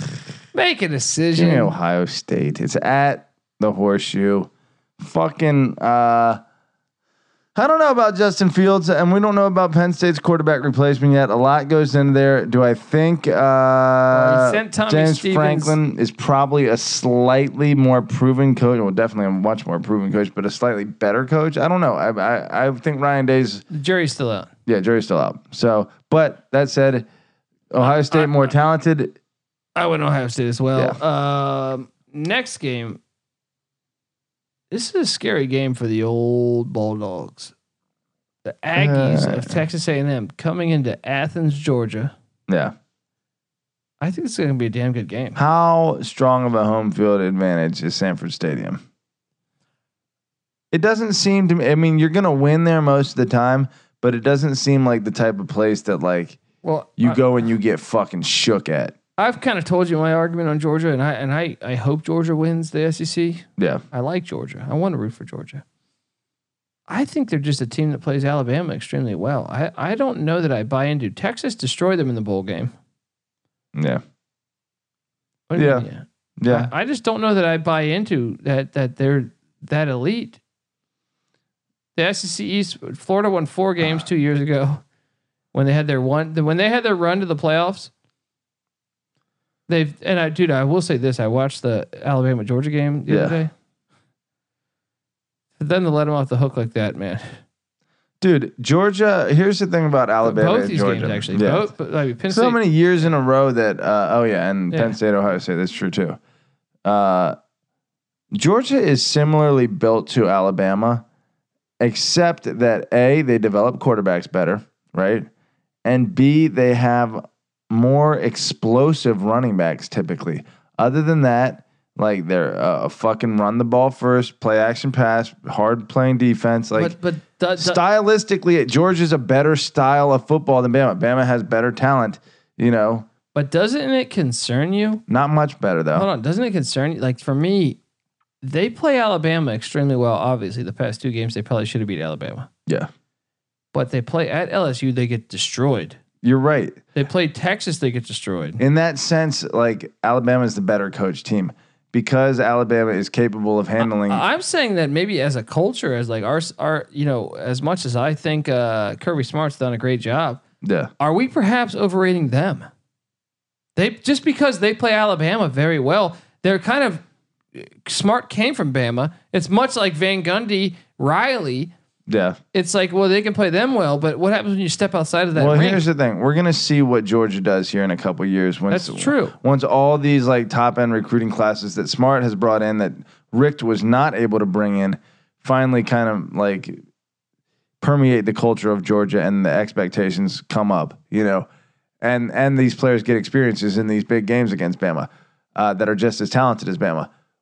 Make a decision. Give me Ohio State. It's at the horseshoe. Fucking uh I don't know about Justin Fields, and we don't know about Penn State's quarterback replacement yet. A lot goes into there. Do I think uh, he sent Tommy James Stevens- Franklin is probably a slightly more proven coach? Well, definitely a much more proven coach, but a slightly better coach. I don't know. I I, I think Ryan Day's the jury's still out. yeah jury's still out. So, but that said, Ohio State more talented. I went Ohio State as well. Um, next game. This is a scary game for the old Bulldogs. The Aggies of Texas A&M coming into Athens, Georgia. Yeah. I think it's going to be a damn good game. How strong of a home field advantage is Sanford Stadium? It doesn't seem to me. I mean, you're gonna win there most of the time, but it doesn't seem like the type of place that like Well, you I, go and you get fucking shook at. I've kind of told you my argument on Georgia, and I and I I hope Georgia wins the SEC. Yeah, I like Georgia. I want to root for Georgia. I think they're just a team that plays Alabama extremely well. I, I don't know that I buy into Texas destroyed them in the bowl game. yeah, What do you Yeah. mean, yeah. I, I just don't know that I buy into that that they're that elite. The SEC East, Florida won four games two years ago when they had their one when they had their run to the playoffs. They've and I dude, I will say this: I watched the Alabama Georgia game the Yeah. other day. But then to let them off the hook like that, man. Dude, Georgia. Here's the thing about Alabama Both and these Georgia. games actually. Yeah. Both, but, I mean, Penn so State- many years in a row that. Uh, oh yeah, and Yeah. Penn State, Ohio State. That's true too. Uh, Georgia is similarly built to Alabama, except that a they develop quarterbacks better, right? And b they have more explosive running backs typically. Other than that, like they're uh, fucking run the ball first, play action pass, hard playing defense. but Like but do- do- stylistically, Georgia's a better style of football than Bama. Bama has better talent, you know, but doesn't it concern you? not much better though. Hold on, doesn't it concern you? Like for me, they play Alabama extremely well. Obviously, the past two games they probably should have beat Alabama, Yeah, but they play at LSU, they get destroyed. you're right. They play Texas, they get destroyed. In that sense, like Alabama's the better coach team because Alabama is capable of handling. I'm saying that maybe as a culture, as like our our you know, as much as I think uh, Kirby Smart's done a great job, yeah, are we perhaps overrating them? They just because they play Alabama very well, they're kind of smart came from Bama. It's much like Van Gundy, Riley. yeah. It's like, well, they can play them well, but what happens when you step outside of that Well, ring? here's the thing: we're gonna see what Georgia does here in a couple years. Once, That's true. Once all these like top end recruiting classes that Smart has brought in that Richt was not able to bring in, finally kind of like permeate the culture of Georgia and the expectations come up. You know, and and these players get experiences in these big games against Bama uh, that are just as talented as Bama.